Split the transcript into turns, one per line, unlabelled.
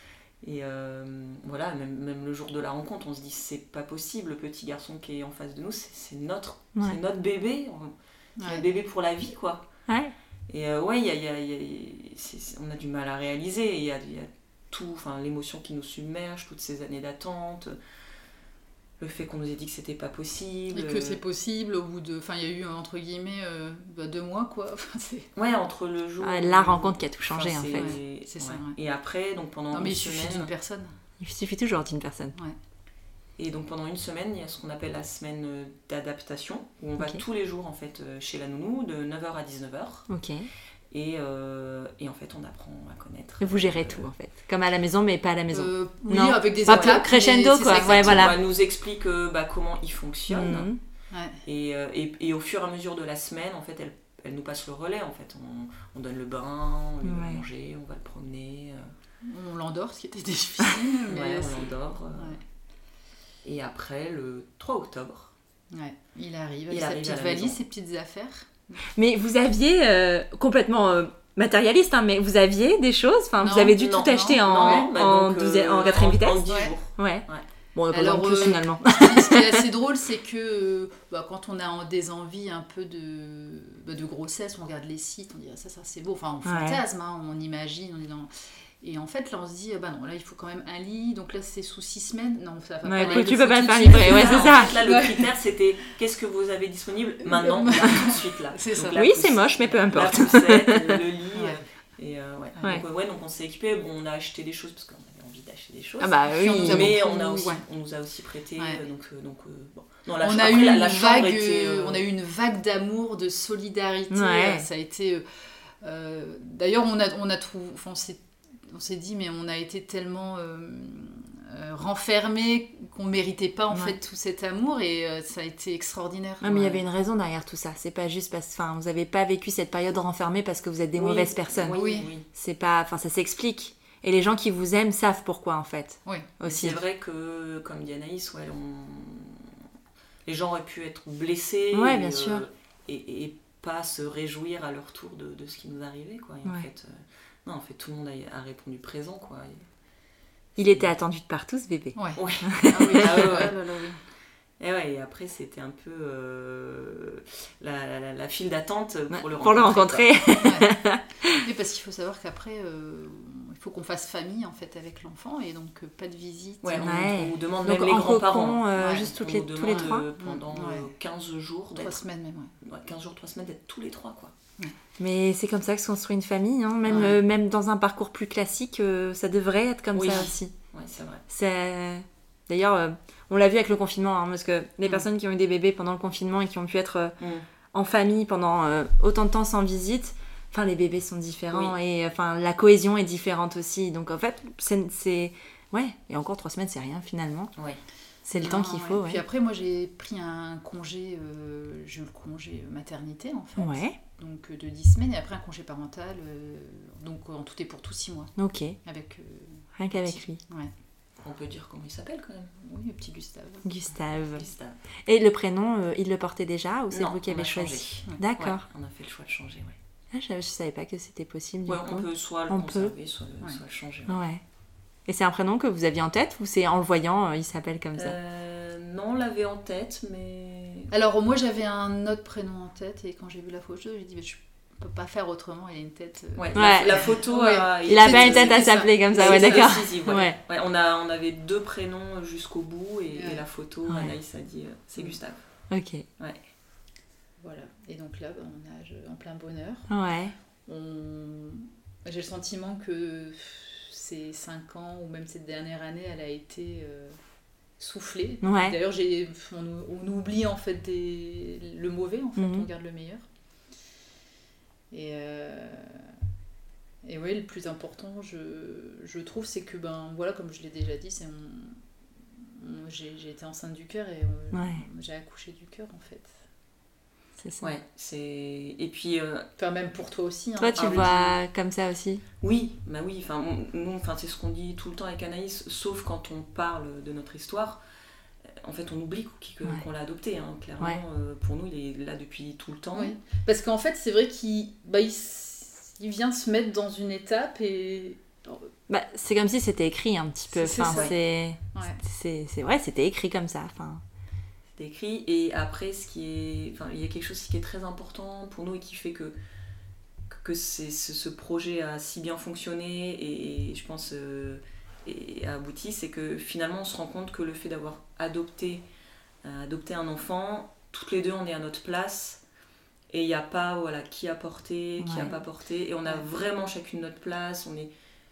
Et euh, voilà, même, même le jour de la rencontre, on se dit c'est pas possible. Le petit garçon qui est en face de nous, c'est c'est notre,
Ouais.
c'est notre bébé. on- C'est
Ouais.
un bébé pour la vie quoi.
Ouais.
Et euh, ouais, il y a- il y a- il y a- c'est- c'est- on a du mal à réaliser. Il y a, il y a tout, enfin l'émotion qui nous submerge, toutes ces années d'attente, le fait qu'on nous ait dit que c'était pas possible.
Et que c'est possible au bout de. Enfin, il y a eu, entre guillemets, euh, bah, deux mois, quoi. Enfin, c'est-
Ouais, entre le jour.
Ouais, Ah, la rencontre qui a tout
Enfin,
changé en
c'est-
fait.
c'est ça, ouais.
Et après, donc pendant
Non, mais
une
il suffit d'une
semaine,
personne.
Il suffit toujours d'une personne.
et donc pendant une semaine, il y a ce qu'on appelle la semaine euh, d'adaptation où on
Ok.
va tous les jours en fait euh, chez la nounou de 9h à 19h
Ok.
et, euh, et en fait, on apprend à connaître.
Vous gérez
euh,
tout hein. en fait. Comme à la maison, mais pas à la maison.
Euh, oui,
Non.
avec des
Pas
étapes,
plus- crescendo,
mais
quoi.
c'est ça,
Ouais,
exactement.
voilà.
Elle nous explique euh, bah, comment il fonctionne.
Mhm.
Ouais.
Et, euh, et- et au fur et à mesure de la semaine, en fait, elle, elle nous passe le relais. En fait, on, on donne le bain, on lui donne à
Ouais.
manger, on va le promener, euh,
On l'endort, ce qui était difficile. mais
ouais, on
c'est-
l'endort. euh.
Ouais.
Et après, le 3 octobre,
Ouais. Il arrive avec
Il
sa
arrive à
petite
la
valise,
maison.
ses petites affaires.
Mais vous aviez euh, complètement euh, matérialiste, hein, mais vous aviez des choses. Enfin, vous
Non,
avez dû
non,
tout acheter
non,
en,
bah
en,
donc, euh,
douzième- en quatrième
en-
vitesse.
en dix
Ouais.
jours.
Ouais. Bon, pas
Alors,
non plus
euh,
finalement.
ce qui est assez drôle, c'est que euh, bah, quand on a en- des envies un peu de, bah, de grossesse, on regarde les sites, on dit ah, ça, ça c'est beau, enfin on
Ouais.
fantasme, hein, on imagine, on est dans... Et en fait, là, on se dit, ah bah non, là, il faut quand même un lit, donc là, c'est sous six semaines. Non, ça va
Ouais,
pas.
écoute, tu peux pas le faire
livrer,
livrer, ouais, c'est ça.
Là, le
Ouais.
critère, c'était qu'est-ce que vous avez disponible maintenant, là, tout de suite là.
C'est
Donc,
ça.
la
Oui, c'est
pousse-
moche, mais peu
La
importe.
poussette, le lit.
Ouais.
Et euh, ouais.
Ouais.
Donc, euh, ouais, donc on s'est équipé. Bon, on a acheté des choses parce qu'on avait envie d'acheter des choses.
Ah bah
Puis
oui.
on nous a-
mais
beaucoup-
on, a aussi,
ouais.
on nous a aussi prêté.
Ouais.
euh, Donc, euh, donc euh, bon. Non, la
On
chambre-
a, eu
après, la-
une
la chambre
vague,
était,
euh,
euh,
on a eu une vague d'amour, de solidarité.
Ouais.
euh, Ça a été. euh, euh, D'ailleurs, on a, on a trouvé. Enfin, on s'est- on s'est dit, mais on a été tellement euh, euh, renfermés qu'on méritait pas en
Ouais.
fait tout cet amour et euh, ça a été extraordinaire.
Ah,
Ouais, Ah, mais il y
Ouais.
avait une raison derrière tout ça. C'est pas juste parce, enfin, vous n'avez pas vécu cette période renfermée parce que vous êtes des
Oui,
mauvaises personnes.
Oui,
Oui.
oui.
C'est pas, enfin, ça s'explique. Et les gens qui vous aiment savent pourquoi en fait.
Oui.
Aussi.
C'est vrai que, comme dit Anaïs, ouais, on- les gens auraient pu être blessés.
Ouais,
et,
bien
euh,
sûr.
et, et pas se réjouir à leur tour de, de ce qui nous arrivait. Quoi. Et en
Ouais.
fait, euh, non, en fait, tout le monde a, a répondu présent. Quoi. Et-
Il était attendu de partout ce bébé.
Ouais.
Ouais.
Ah oui,
Ah ouais, ouais.
oh là là, oui.
Et ouais, et après, c'était un peu euh, la, la- la- la file d'attente pour, le,
pour le rencontrer.
Oui, parce qu'il faut savoir qu'après, euh, il faut qu'on fasse famille en fait avec l'enfant et donc euh, pas de visite.
quoi. Ouais, on,
Ouais.
on nous demande
Donc
même les
en
grands-parents.
cocon, euh,
Ouais,
juste
On
toutes les,
nous
tous les
demande,
trois. Mm,
euh, pendant
Ouais.
euh, 15 jours,
Trois
d'être,
semaines même, ouais.
ouais, 15 jours, 3 semaines, d'être tous les trois, quoi.
Mais c'est comme ça que se construit une famille, hein. même,
Ouais.
euh, même dans un parcours plus classique, euh, ça devrait être comme
Oui.
ça aussi.
Ouais, c'est vrai.
C'est- D'ailleurs, euh, on l'a vu avec le confinement, hein, parce que les
Mm.
personnes qui ont eu des bébés pendant le confinement et qui ont pu être euh,
Mm.
en famille pendant euh, autant de temps sans visite, enfin les bébés sont différents et euh, enfin la cohésion est différente aussi. Donc en fait, c'est- c'est ouais, et encore trois semaines, c'est rien finalement.
Ouais.
C'est le temps
Non,
qu'il
Ah, ouais.
faut.
Puis
Ouais.
après, moi, j'ai pris un congé, euh, j'ai eu le congé maternité en fait,
Ouais,
donc euh, de 10 semaines et après un congé parental, euh, donc euh, en tout et pour tout 6 mois
ok,
avec, euh,
rien qu'avec lui,
ouais,
On peut dire comment il s'appelle, quand même.
oui, le petit Gustave.
Gustave.
Gustave.
Et le prénom, euh, il le portait déjà ou c'est
Non,
vous qui
on
avez
a
choisi
changé.
D'accord.
Ouais, on a fait le choix de changer, ouais.
Ah, je, je savais pas que c'était possible du
Ouais,
coup.
on peut soit le
On
conserver, soit, le,
Ouais.
soit le changer. ouais.
Ouais. Et c'est un prénom que vous aviez en tête ou c'est en le voyant, euh, il s'appelle comme ça
Euh, non, on l'avait en tête, mais...
Alors moi, j'avais un autre prénom en tête et quand j'ai vu la photo, j'ai dit bah, je peux pas faire autrement, il a une tête. euh,
Ouais,
Ouais.
La, la photo...
Ouais.
euh,
Il a
c'est-
pas une tête à
c'était ça.
s'appeler comme ça,
c'est
ouais, d'accord.
décisif, ouais.
Ouais.
Ouais, on, a, on avait deux prénoms jusqu'au bout, et, et
Ouais.
la photo,
Ouais.
Anaïs a dit, euh, c'est
Mm.
Gustave.
Ok.
Voilà. Et donc là, bah, on nage en plein bonheur.
Ouais.
On- J'ai le sentiment que ces cinq ans ou même cette dernière année, elle a été euh, soufflée.
Ouais.
D'ailleurs, j'ai- on, on oublie en fait des- le mauvais, en fait,
Mhm.
on garde le meilleur. Et, euh, et oui, le plus important, je, je trouve, c'est que, ben voilà, comme je l'ai déjà dit, c'est on- on- j'ai j'ai été enceinte du cœur et on-
Ouais.
j'ai accouché du cœur en fait.
C'est ça.
Ouais, c'est... Et puis, euh,
Enfin, même pour toi aussi. hein.
Toi, tu
Ah,
le
le-
vois comme ça aussi
Oui, bah oui, enfin on- nous, enfin c'est ce qu'on dit tout le temps avec Anaïs, sauf quand on parle de notre histoire. Euh, En fait, on oublie qu- que-
Ouais.
qu'on l'a adopté, hein, clairement.
Ouais.
euh, pour nous, il est là depuis tout le temps.
Oui. Parce qu'en fait, c'est vrai qu'il bah, il, s- il vient se mettre dans une étape et.
bah, C'est comme si c'était écrit un petit peu.
C'est- c'est
Enfin,
ça.
c'est
Ouais.
c'est c'est vrai, c'était écrit comme ça. Enfin,
C'est écrit. Et après, ce qui est, enfin, il y a quelque chose qui est très important pour nous et qui fait que que c'est- ce, ce projet a si bien fonctionné et, et je pense euh, et a abouti, c'est que finalement, on se rend compte que le fait d'avoir adopté euh, adopté un enfant, toutes les deux, on est à notre place. Et il n'y a pas voilà, qui a porté, qui n'a
Ouais.
pas porté. Et on a
Ouais.
vraiment chacune notre place. On est,